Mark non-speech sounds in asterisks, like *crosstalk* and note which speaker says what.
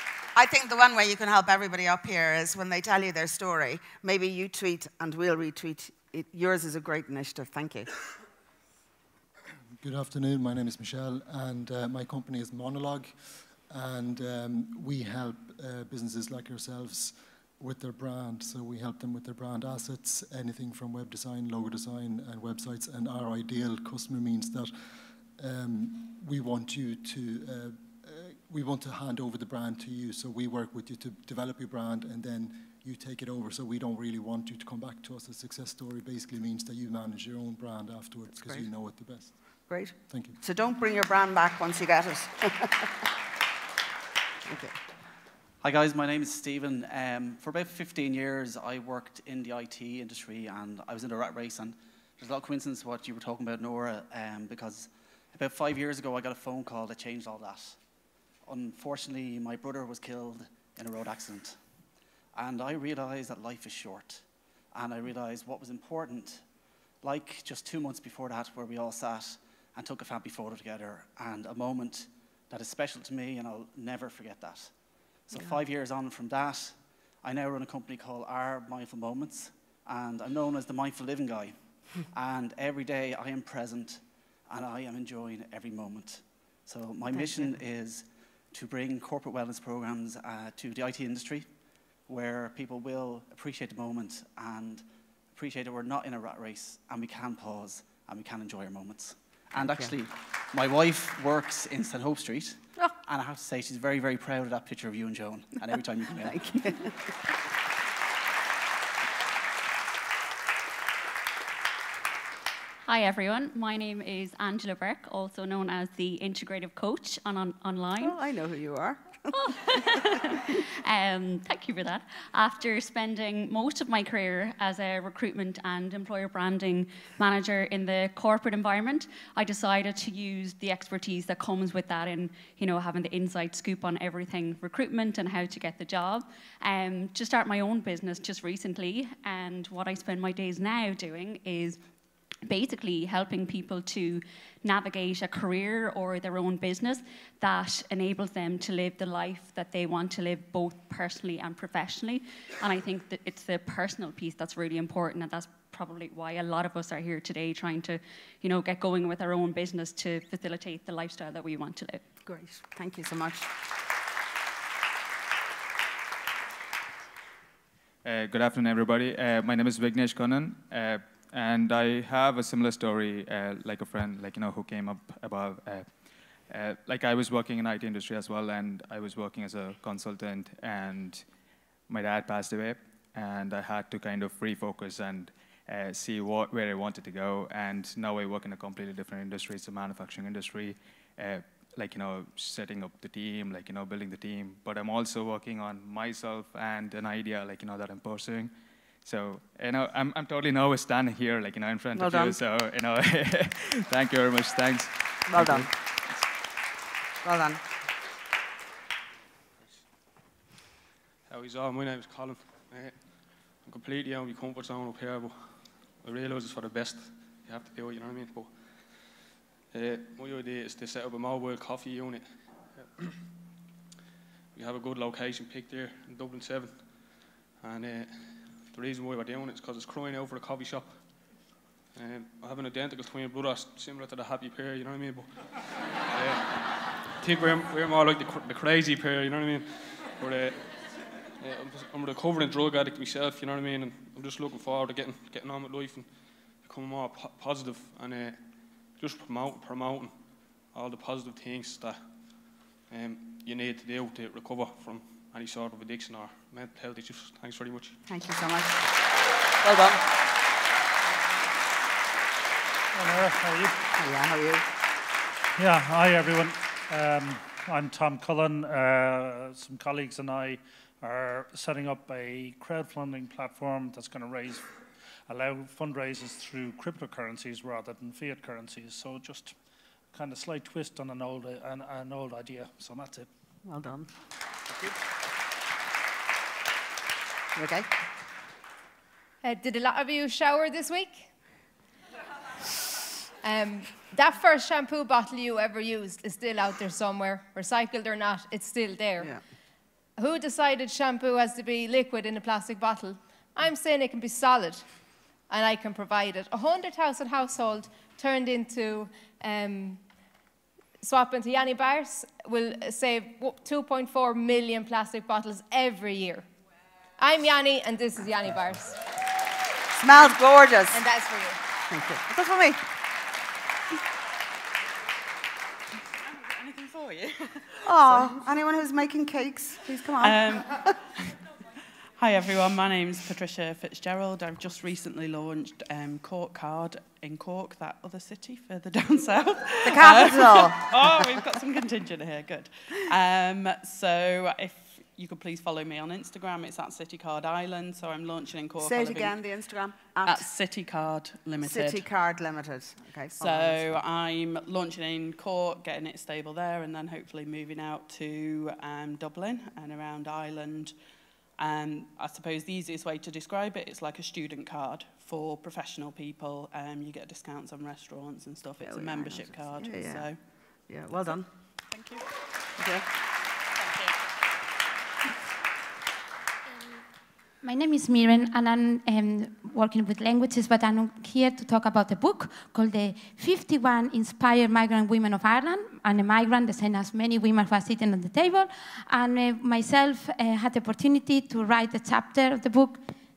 Speaker 1: I think the one way you can help everybody up here is when they tell you their story, maybe you tweet and we'll retweet. It. Yours is a great initiative. Thank you.
Speaker 2: Good afternoon. My name is Michelle, and uh, my company is Monologue. And um, we help uh, businesses like yourselves with their brand. So we help them with their brand assets, anything from web design, logo design, and websites. And our ideal customer means that um, we want you to uh, uh, we want to hand over the brand to you. So we work with you to develop your brand, and then you take it over. So we don't really want you to come back to us. A success story basically means that you manage your own brand afterwards because you know it the best.
Speaker 1: Great.
Speaker 2: Thank you.
Speaker 1: So don't bring your brand back once you get it. *laughs* okay.
Speaker 3: Hi guys, my name is Stephen. Um, for about 15 years, I worked in the IT industry and I was in a rat race. And there's a lot of coincidence what you were talking about, Norah, um, because about five years ago, I got a phone call that changed all that. Unfortunately, my brother was killed in a road accident. And I realized that life is short. And I realized what was important, like just two months before that, where we all sat and took a family photo together, and a moment that is special to me, and I'll never forget that. So yeah. five years on from that, I now run a company called Our Mindful Moments, and I'm known as the Mindful Living Guy. *laughs* and every day I am present, and I am enjoying every moment. So my Thank mission you. is to bring corporate wellness programs uh, to the IT industry, where people will appreciate the moment and appreciate that we're not in a rat race, and we can pause and we can enjoy our moments. And actually, my wife works in St. Hope Street, oh. *laughs* and I have to say, she's very, very proud of that picture of you and Joan. And every time you come in.
Speaker 1: Thank you.
Speaker 4: Hi everyone, my name is Angela Burke, also known as the Integrative Coach on, on online.
Speaker 1: Oh, I know who you are. *laughs*
Speaker 4: um, thank you for that. After spending most of my career as a recruitment and employer branding manager in the corporate environment, I decided to use the expertise that comes with that in, you know, having the inside scoop on everything recruitment and how to get the job, um, to start my own business just recently. And what I spend my days now doing is basically helping people to navigate a career or their own business that enables them to live the life that they want to live both personally and professionally. And I think that it's the personal piece that's really important and that's probably why a lot of us are here today trying to, you know, get going with our own business to facilitate the lifestyle that we want to live.
Speaker 1: Great. Thank you so much.
Speaker 5: Uh, good afternoon, everybody. Uh, my name is Vignesh Kannan. Uh, and I have a similar story, uh, like a friend, like you know, who came up above. Uh, uh, like I was working in IT industry as well, and I was working as a consultant, and my dad passed away, and I had to kind of refocus and uh, see what, where I wanted to go. And now I work in a completely different industry. It's a manufacturing industry, uh, like you know, setting up the team, like you know, building the team. But I'm also working on myself and an idea, like you know, that I'm pursuing. So, you know, I'm, I'm totally nervous standing here, like, you know, in front
Speaker 1: well
Speaker 5: of
Speaker 1: done.
Speaker 5: you. So, you know, *laughs* thank you very much. Thanks.
Speaker 1: Well
Speaker 5: Thank
Speaker 1: done.
Speaker 5: you.
Speaker 1: Well done.
Speaker 6: How is all? My name is Colin. I'm completely out of my comfort zone up here, but I realise it's for the best. You have to do it, you know what I mean? But uh, my idea is to set up a mobile coffee unit. *clears throat* we have a good location picked there in Dublin 7. And uh, the reason why we're doing it is because it's crying for a coffee shop. Um, I have an identical twin brother, similar to the Happy Pear, you know what I mean? But uh, I think we're, we're more like the, the crazy pair, you know what I mean? But, uh, yeah, I'm, I'm a recovering drug addict myself, you know what I mean? And I'm just looking forward to getting, getting on with life and becoming more po- positive and uh, just promote, promoting all the positive things that um, you need to do to recover from any sort of addiction or mental health issues. Thanks very much.
Speaker 1: Thank you so much. Well done.
Speaker 7: Hello, how are you?
Speaker 1: Yeah, how are you?
Speaker 7: Yeah, hi everyone. Um, I'm Tom Cullen. Uh, some colleagues and I are setting up a crowdfunding platform that's going to raise, allow fundraisers through cryptocurrencies rather than fiat currencies. So just kind of slight twist on an old an, an old idea. So that's it.
Speaker 1: Well done. You okay?
Speaker 8: Uh, did a lot of you shower this week? Um, that first shampoo bottle you ever used is still out there somewhere, recycled or not, it's still there.
Speaker 1: Yeah.
Speaker 8: Who decided shampoo has to be liquid in a plastic bottle? I'm saying it can be solid, and I can provide it. A hundred thousand household turned into um, swapping to Yanni bars will save 2.4 million plastic bottles every year. I'm Yanni, and this is Yanni bars,
Speaker 1: Smells gorgeous.
Speaker 8: and that's for you.
Speaker 1: Thank you. That's for me.
Speaker 9: Anything for you?
Speaker 1: Oh, anyone who's making cakes, please come on.
Speaker 9: Um, *laughs* Hi everyone, my name's Patricia Fitzgerald. I've just recently launched um, Cork Card in Cork, that other city further *laughs* down south.
Speaker 1: The capital.
Speaker 9: Uh, *laughs* oh, we've got some contingent here, good. Um, so if you could please follow me on Instagram, it's at City Card Island. So I'm launching in Cork.
Speaker 1: Say it again, the Instagram.
Speaker 9: At City Card Limited.
Speaker 1: City Card Limited. Okay.
Speaker 9: So
Speaker 1: follow on Instagram.
Speaker 9: I'm launching in Cork, getting it stable there, and then hopefully moving out to um, Dublin and around Ireland. And I suppose the easiest way to describe it, it's like a student card for professional people. Um, you get discounts on restaurants and stuff. It's
Speaker 1: oh,
Speaker 9: a
Speaker 1: yeah,
Speaker 9: membership card.
Speaker 1: Yeah, yeah.
Speaker 9: So,
Speaker 1: yeah, well done.
Speaker 9: Thank you.
Speaker 1: Okay.
Speaker 10: My name is Miren, and I'm um, working with languages, but I'm here to talk about a book called The 51 Inspired Migrant Women of Ireland. I'm a migrant, the same as many women who are sitting on the table. And uh, myself uh, had the opportunity to write a chapter of the book.